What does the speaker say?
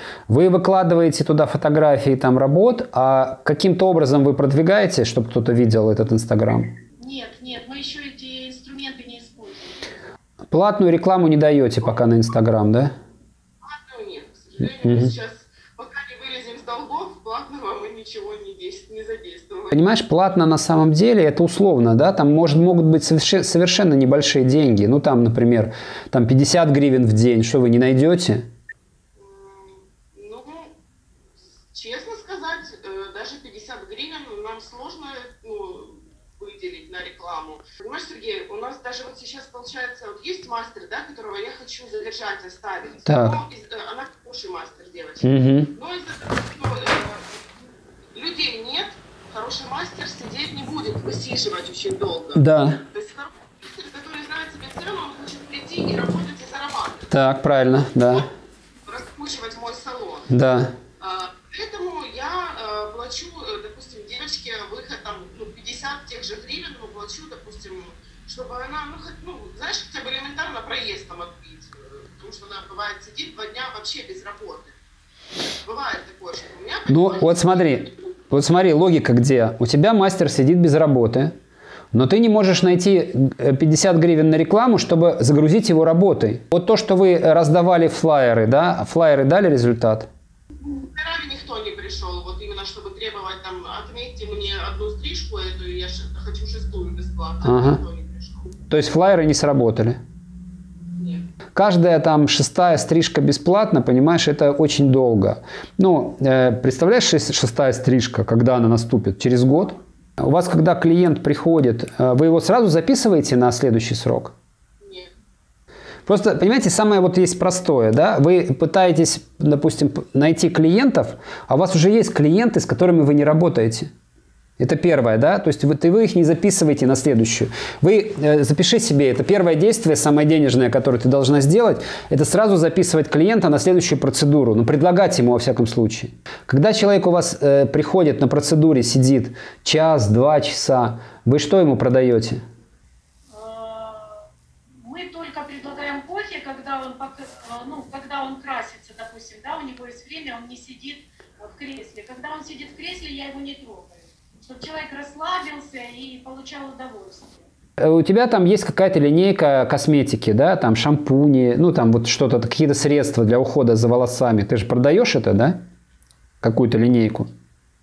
Вы выкладываете туда фотографии там работ, а каким-то образом вы продвигаете, чтобы кто-то видел этот Инстаграм? Нет, нет, мы еще эти инструменты не используем. Платную рекламу не даете пока на Инстаграм, да? Платного нет, к сожалению. Мы сейчас, Понимаешь, платно на самом деле это условно, да, там может, могут быть соверше- совершенно небольшие деньги. Ну, там, например, там 50 гривен в день, что вы не найдете? Ну, честно сказать, э, даже 50 гривен нам сложно ну, выделить на рекламу. Понимаешь, Сергей, у нас даже вот сейчас получается, вот есть мастер, да, которого я хочу задержать, оставить. Так. Но из- э, она хороший мастер, девочка. Мгм. Но из-за того, что э, людей нет, хороший мастер сидеть не будет, высиживать очень долго. Да. То есть хороший мастер, который знает себе цену, он хочет прийти и работать и зарабатывать. Так, правильно, да, Раскручивать мой салон. да. А, Поэтому я э, плачу, э, допустим, девочке выход там ну, 50 тех же гривен, но плачу, допустим, чтобы она, ну, хоть, ну, знаешь, хотя бы элементарно проезд там отбить. э, Потому что она бывает сидит два дня вообще без работы. Бывает такое, что у меня... Ну, вот смотри, вот смотри, логика где. У тебя мастер сидит без работы, но ты не можешь найти э, 50 гривен на рекламу, чтобы загрузить его работой. Вот то, что вы раздавали флайеры, да, флайеры дали результат? Ранее никто не пришел, вот именно чтобы требовать там, отметьте мне одну стрижку, эту, я хочу шестую бесплатно, Ага. никто не пришел. То есть флайеры не сработали. Каждая там шестая стрижка бесплатно, понимаешь, это очень долго. Ну, э, представляешь, шест- шестая стрижка, когда она наступит? Через год? У вас, когда клиент приходит, э, вы его сразу записываете на следующий срок? Нет. Просто, понимаете, самое вот есть простое, да, вы пытаетесь, допустим, найти клиентов, а у вас уже есть клиенты, с которыми вы не работаете. Это первое, да, то есть вы, ты- вы их не записываете на следующую. Вы э, запиши себе, это первое действие, самое денежное, которое ты должна сделать, это сразу записывать клиента на следующую процедуру, ну, предлагать ему во всяком случае. Когда человек у вас э, приходит на процедуре, сидит час, два часа, вы что ему продаете? Э, Мы только предлагаем кофе, когда он, э, ну, когда он красится, допустим, да, у него есть время, он не сидит в кресле. Когда он сидит в кресле, я его не трогаю, чтобы человек расслабился и получал удовольствие. Э, У тебя там есть какая-то линейка косметики, да, там шампуни, ну там вот что-то, какие-то средства для ухода за волосами. Ты же продаешь это, да? Какую-то линейку.